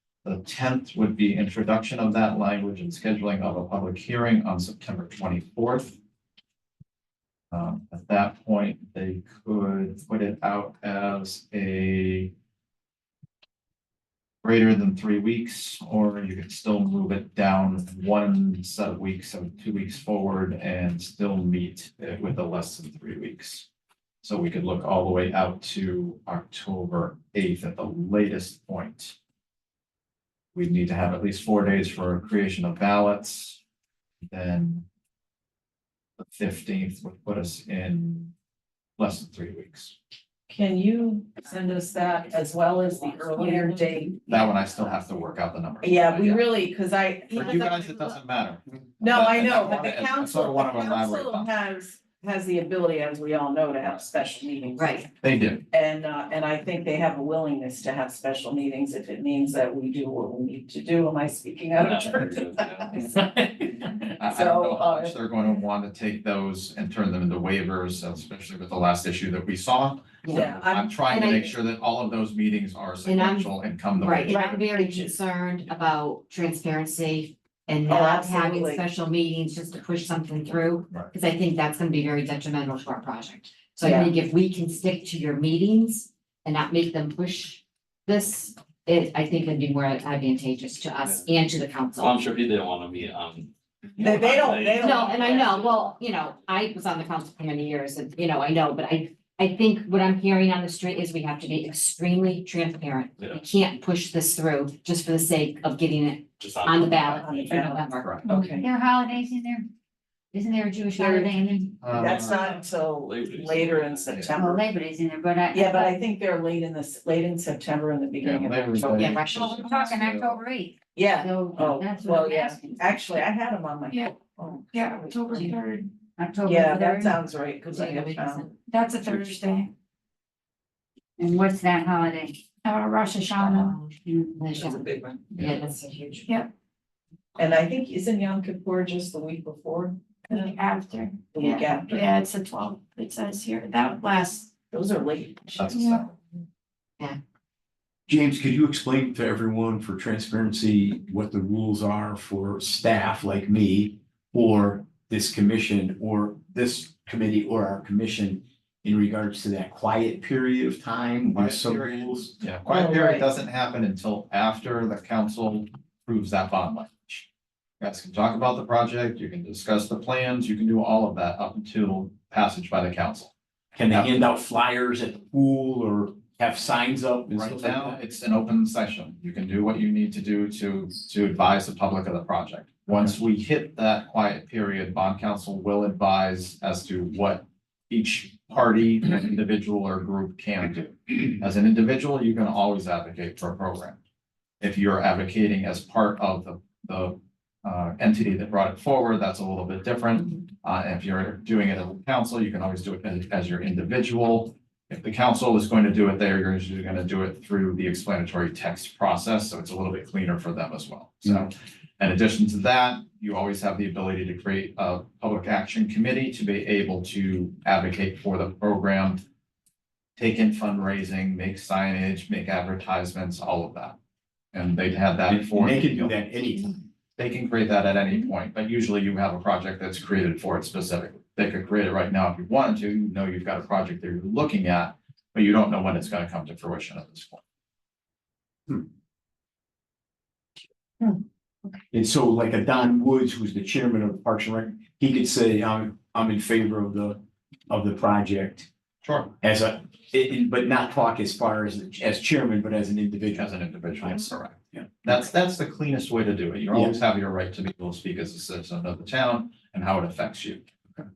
The tenth would be introduction of that language and scheduling of a public hearing on September twenty-fourth. Um, at that point, they could put it out as a greater than three weeks, or you could still move it down one set of weeks, so two weeks forward and still meet uh, with a less than three weeks. So we could look all the way out to October eighth at the latest point. We'd need to have at least four days for creation of ballots, then. The fifteenth would put us in less than three weeks. Can you send us that as well as the earlier date? That one I still have to work out the numbers. Yeah, we really, because I. For you guys, it doesn't matter. No, But- I and know, but wanna- the and I council, sort of the wanna elaborate council on that. has, has the ability, as we all know, to have special meetings. right, They do, And, uh, and I think they have a willingness to have special meetings if it means that we do what we need to do. Am I speaking out of turn? I, I don't know how much uh, they're going to want to take those and turn them into waivers, especially with the last issue that we saw. Yeah, I'm, I'm trying to and I- make sure that all of those meetings are And I'm- sequential and come the right, way. and I'm they- very concerned about transparency and Oh, not having absolutely. special meetings just to push something through. Right. Cause I think that's gonna be very detrimental to our project. So Yeah. I think if we can stick to your meetings and not make them push this, it, I think it'd be more advantageous to us and to the council. Well, I'm sure he didn't wanna um, meet on. They- they don't- they don't- No, and I know, well, you know, I was on the council for many years and, you know, I know, but I, I think what I'm hearing on the street is we have to be extremely transparent. Yeah. We can't push this through just for the sake of getting it Just on the ballot On for the ballot. November. okay. There are holidays in there, isn't there a Jewish There- holiday in there? Uh, That's not until later in Well, September. Labor Day's in there, but I. Yeah, but I think they're late in this, late in September and the beginning of Labor October. Day. Yeah, Russia. Well, we're talking October eighth, Yeah, so Oh, that's well, what I'm yeah. asking. actually, I had them on my. Yeah. phone. Yeah, October Yeah. third, October Yeah, that third, sounds right, because I had found. that's a Thursday, and what's that holiday? uh, Rosh Hashanah, big one. Um, Yeah, that's a huge. Yeah. And I think isn't Yom Kippur just the week before, the week after, the week after? yeah, it's the twelfth, it says here, that lasts. Those are late. That's a Yeah. separate. James, could you explain to everyone for transparency what the rules are for staff like me? Or this commission or this committee or our commission in regards to that quiet period of time? Quiet There's some period. rules. Yeah, quiet Oh, period right. doesn't happen until after the council approves that bond language. You Guys can talk about the project, you can discuss the plans, you can do all of that up until passage by the council. Can they hand out flyers at the pool or have signs up and Right stuff like now, that? it's an open session. You can do what you need to do to, to advise the public of the project. Once we hit that quiet period, bond council will advise as to what each party, individual or group can do. As an individual, you can always advocate for a program. If you're advocating as part of the, the uh, entity that brought it forward, that's a little bit different. Uh, if you're doing it as a council, you can always do it as, as your individual. If the council is going to do it, they're usually going to do it through the explanatory text process, so it's a little bit cleaner for them as well. So in addition to that, you always have the ability to create a public action committee to be able to advocate for the program, take in fundraising, make signage, make advertisements, all of that. And they'd have that And for. They can do that anytime. They can create that at any point, but usually you have a project that's created for it specifically. They could create it right now if you wanted to, you know you've got a project that you're looking at, but you don't know when it's gonna come to fruition at this point. And so like a Don Woods, who's the chairman of Parks and Rec, he could say, I'm, I'm in favor of the, of the project. Sure. As a, it- it- but not talk as far as, as chairman, but as an individual. As an individual, that's correct. Yeah. That's, that's the cleanest way to do it. You always have your right to be able to speak as a citizen of the town and how it affects you.